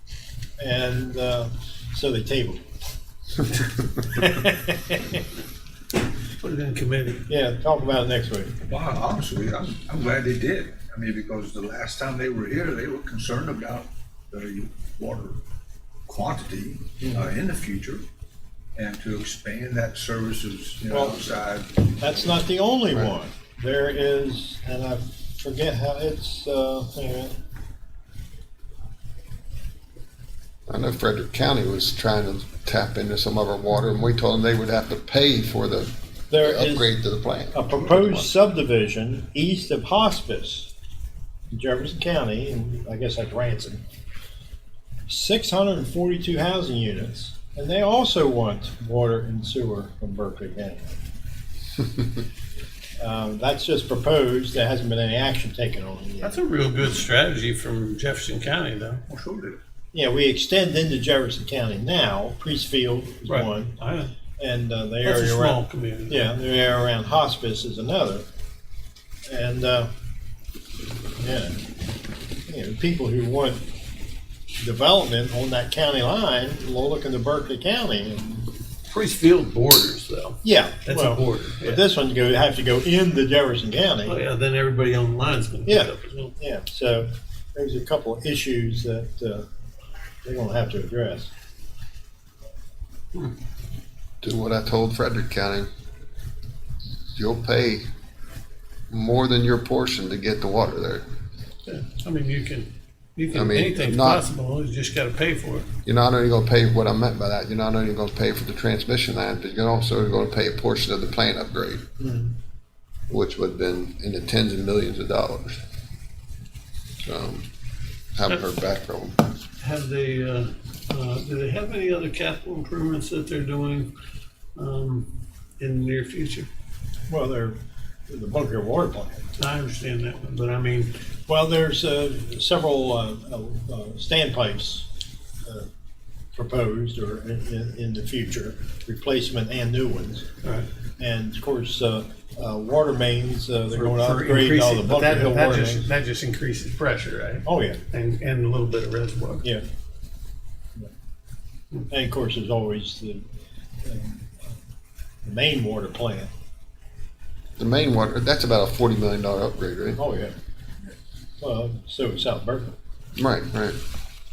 and uh, so they tabled. it. Put it in committee. yeah, talk about it next week. Wow, honestly, I'm, I'm glad they did. I mean, because the last time they were here, they were concerned about the water quantity uh, in the future and to expand that services, you know, Well- outside. That's not the only one. There is, and I forget how it's. Uh, hang on. I know Frederick County was trying to tap into some of our water and we told them they would have to pay for the there is- upgrade to the plant. a proposed subdivision east of Hospice, in Jefferson County, and I guess that's Ransom. Six hundred and forty-two housing units, and they also want water and sewer from Berkeley County. Um, that's just proposed, there hasn't been any action taken on it yet. That's a real good strategy from Jefferson County, though. Well, sure did. Yeah, we extend into Jefferson County now, Priestfield is one, I know. and uh, the That's a area around small community. Yeah, the area around hospice is another. And, uh, yeah, you know, people who want development on that county line will look into Berkeley County. and- Priestfield borders, though. Yeah. That's well, a border. Yeah. But this one go, have to go into Jefferson oh, County. yeah, then everybody online's going to Yeah. pick up as well. Yeah, so there's a couple of issues that, uh, they're gonna have to address. Do what I told Frederick County. You'll pay more than your portion to get the water there. Yeah. I mean, you can, you can I mean, anything's not- possible. You just got to pay for it. You're not only gonna pay, what I meant by that, you're not only gonna pay for the transmission line, but you're also gonna pay a portion of the plant upgrade. Which would have been in the tens of millions of dollars. Um, haven't heard back from them. Have they, uh, uh, do they have any other capital improvements that they're doing um, in the near future? Well, they're, the Bunker Water Plant. I understand that one, but I mean, Well, there's uh, several uh, uh, uh, standpipes uh, proposed or in- in in the future, replacement and new ones. all right. And of course, uh, uh, water mains, uh, they're For- going to for upgrade all the increasing- but Bunker that- Hill that water just- mains. That just increases pressure, right? Oh, yeah, And, and a little bit of reservoir. yeah. And of course, there's always the um, the main water plant. The main water, that's about a forty million dollar upgrade, right? Oh, yeah. Well, so is South Berkeley. Right, right.